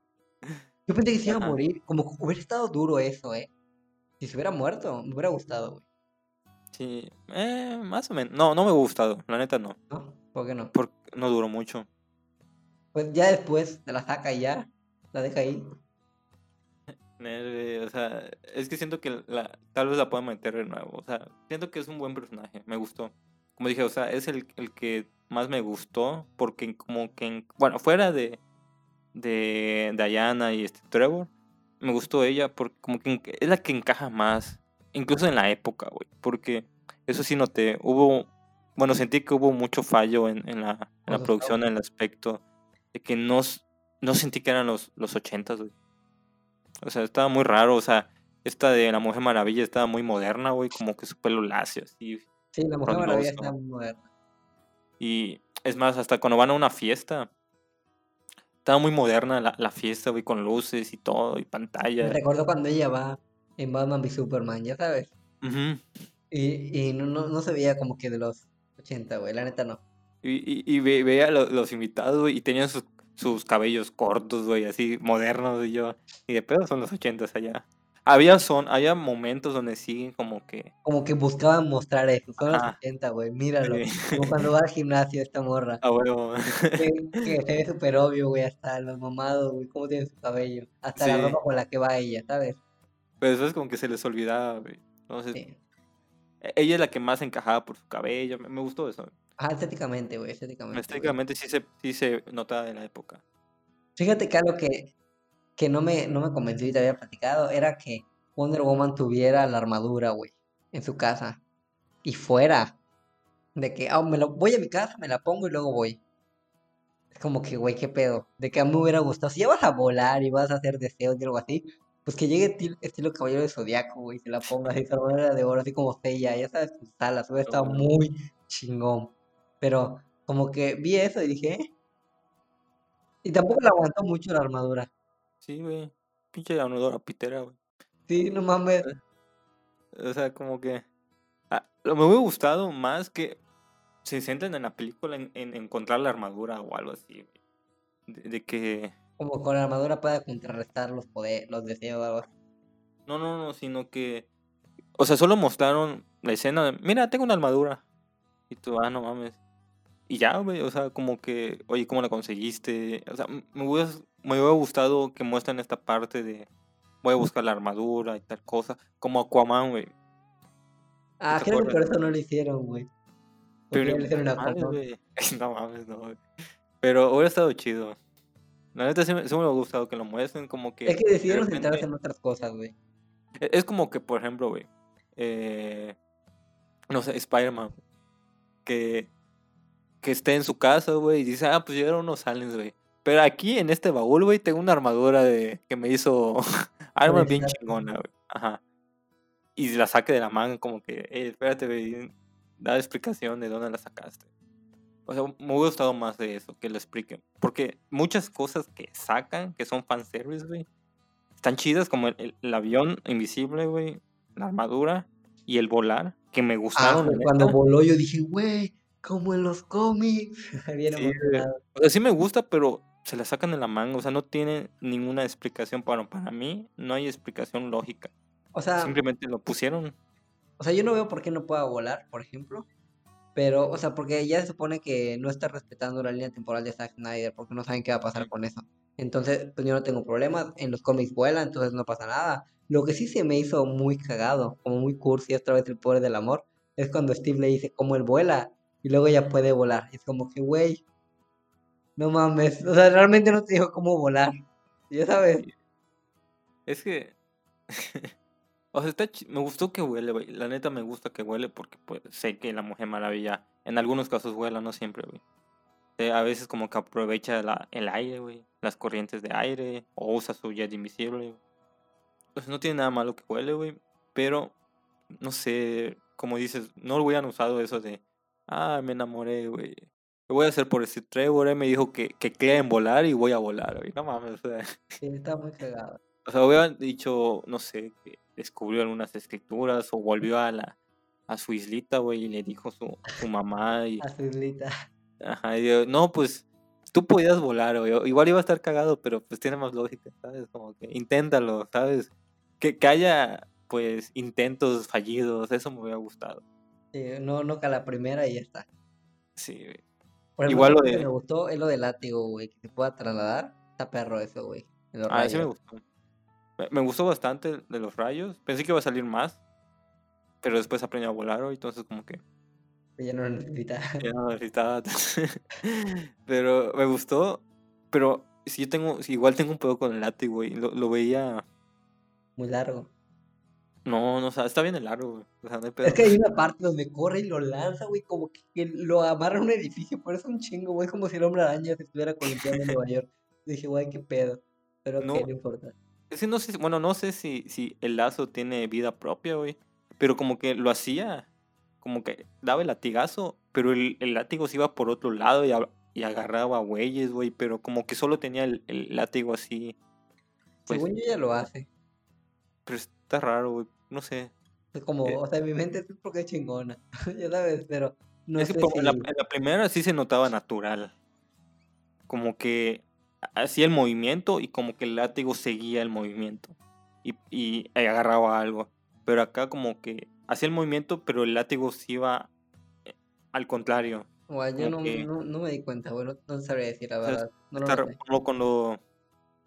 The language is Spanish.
yo pensé que se iba a morir. Como hubiera estado duro eso, ¿eh? Si se hubiera muerto, me hubiera gustado, güey. Sí, eh, más o menos. No, no me ha gustado, la neta no. ¿No? ¿Por qué no? Porque no duró mucho. Pues ya después te la saca y ya, la deja ahí. O sea, es que siento que la, tal vez la puedan meter de nuevo. O sea, siento que es un buen personaje. Me gustó. Como dije, o sea, es el, el que más me gustó. Porque como que, en- bueno, fuera de, de Diana y este Trevor, me gustó ella porque como que es la que encaja más. Incluso en la época, güey. Porque eso sí noté. Hubo, bueno, sentí que hubo mucho fallo en, en la, en la producción, en el aspecto de que no, no sentí que eran los, los 80 güey. O sea, estaba muy raro, o sea, esta de la Mujer Maravilla estaba muy moderna, güey, como que su pelo lacio, así, Sí, la Mujer Maravilla está muy moderna. Y es más, hasta cuando van a una fiesta, estaba muy moderna la, la fiesta, güey, con luces y todo, y Me pantalla. recuerdo cuando ella va en Batman v Superman, ya sabes. Ujú. Y, y no, no, no se veía como que de los 80, güey, la neta no. Y, y, y ve- veía a lo- los invitados, güey, y tenían sus, sus cabellos cortos, güey, así modernos, y yo, y de pedo son los 80 allá. Había son, había momentos donde sí como que... Como que buscaban mostrar eso, son los Ajá. 80, güey, míralo. Sí. Como cuando va al gimnasio esta morra. A huevo. Que, que se ve súper obvio, güey, hasta los mamados, güey, cómo tiene su cabello. Hasta la ropa con la que va ella, ¿sabes? Pero eso es como que se les olvidaba, güey. Entonces, Sí. e- ella es la que más encajaba por su cabello. Me, me gustó eso. Ajá, estéticamente, güey, estéticamente. Estéticamente sí se, sí se notaba de la época. Fíjate que algo que, que no me, no me convenció y te había platicado era que Wonder Woman tuviera la armadura, güey, en su casa. Y fuera. De que, ah, me lo, voy a mi casa, me la pongo y luego voy. Es como que, güey, qué pedo. De que a mí me hubiera gustado. Si ya vas a volar y vas a hacer deseos y algo así, pues que llegue til- estilo Caballero de Zodiaco, güey, y se la ponga así, armadura de oro, así como Seiya, ya sabes, sus alas, estado Ujú. muy chingón. Pero como que vi eso y dije, "Eh". Y tampoco le aguantó mucho la armadura. Sí, güey. Pinche armadura pitera, güey. Sí, no mames. O sea, como que... ah, lo me hubiera gustado más que se centren en la película en, en encontrar la armadura o algo así, güey. De, de que... Como con la armadura pueda contrarrestar los poderes, los deseos o algo así. No, no, no, sino que... O sea, solo mostraron la escena de... Mira, tengo una armadura. Y tú, ah, no mames. Y ya, güey, o sea, como que... Oye, ¿cómo la conseguiste? O sea, me hubiera, me hubiera gustado que muestren esta parte de... Voy a buscar la armadura y tal cosa. Como Aquaman, güey. Ah, creo que por eso no lo hicieron, güey. Pero, le hicieron Aquaman. güey. No mames, no, güey. Pero hubiera estado chido. La neta sí me, sí me hubiera gustado que lo muestren como que... Es que de decidieron centrarse en otras cosas, güey. e- Es como que, por ejemplo, güey. eh, no sé, Spider-Man. Que, que esté en su casa, güey, y dice, ah, pues llegaron unos aliens, güey. Pero aquí en este baúl, güey, tengo una armadura de que me hizo Man bien chingona, güey. Ajá. Y la saque de la manga, como que, eh, espérate, güey, da explicación de dónde la sacaste. O sea, me hubiera gustado más de eso, que lo expliquen. Porque muchas cosas que sacan, que son fanservice, güey, están chidas, como el, el- el avión invisible, güey, la armadura y el volar, que me Ah, gustaron. güey, cuando voló yo dije, güey, como en los cómics. Bien Sí. O sea, sí me gusta, pero se la sacan de la manga. O sea, no tiene ninguna explicación. Para, para mí, no hay explicación lógica. O sea, Simplemente lo pusieron. o sea, yo no veo por qué no pueda volar, por ejemplo. Pero, o sea, porque ya se supone que no está respetando la línea temporal de Zack Snyder, porque no saben qué va a pasar con eso. Entonces, pues yo no tengo problemas. En los cómics vuela, entonces no pasa nada. Lo que sí se me hizo muy cagado, como muy cursi, otra vez el poder del amor, es cuando Steve le dice cómo él vuela y luego ella puede volar. Es como que, güey, no mames. O sea, realmente no te dijo cómo volar. Ya sabes. Es que. o sea, está chi- me gustó que huele, güey. La neta me gusta que huele porque pues, sé que la Mujer Maravilla en algunos casos vuela, no siempre, güey. Eh, a veces como que aprovecha el aire, güey. Las corrientes de aire. O usa su jet invisible. güey. Pues no tiene nada malo que huele, güey. Pero, no sé, como dices, no lo hubieran usado eso de. Ah, me enamoré, güey. Lo voy a hacer por este Trevor. eh, Me dijo que, que crea en volar y voy a volar, güey. No mames, o sea. Sí, está muy cagado. O sea, hubieran dicho, no sé, que descubrió algunas escrituras o volvió a la a su islita, güey, y le dijo su, su mamá y, A su islita. ajá, y yo, no, pues tú podías volar, güey, igual iba a estar cagado, pero pues tiene más lógica, ¿sabes? Como que inténtalo, ¿sabes? Que, que haya, pues, intentos fallidos, eso me hubiera gustado. Sí, no, no que a la primera y ya está. Sí, güey. Por ejemplo, Igual lo que de- me gustó es lo del látigo, güey, que se pueda trasladar. Está perro eso, güey. Ah, sí me rayos. gustó. Me, me gustó bastante de los rayos. Pensé que iba a salir más, pero después aprendió a volar, güey, entonces como que Que ya no lo necesita. Ya no necesitaba. pero me gustó. Pero si yo tengo, si igual tengo un pedo con el látigo, güey. Lo, lo veía. Muy largo. No, no, o sea, está bien el largo, güey. O sea, no hay pedo. Es que hay una parte donde corre y lo lanza, güey, como que, lo amarra a un edificio, pero es un chingo, güey, como si el hombre araña se estuviera columpiando en Nueva York. Dije, güey, qué pedo. Pero No. no importa. Es que no sé, bueno, no sé si, si el lazo tiene vida propia, güey. Pero como que lo hacía. Como que daba el latigazo, pero el, el látigo se iba por otro lado y, a- y agarraba güeyes, güey. Pero como que solo tenía el, el látigo así. Pues, Según yo ya lo hace. pero está raro, güey. No sé. Es como, Eh. o sea, en mi mente es porque es chingona. ya sabes, pero no es que sé la, si- la primera sí se notaba natural. Como que hacía el movimiento y como que el látigo seguía el movimiento. y, y agarraba algo. Pero acá como que hacía el movimiento, pero el látigo sí iba eh, al contrario. Guau, yo no, que- no, no me di cuenta, güey. No, sabría decir la O sea, verdad. No lo Está cuando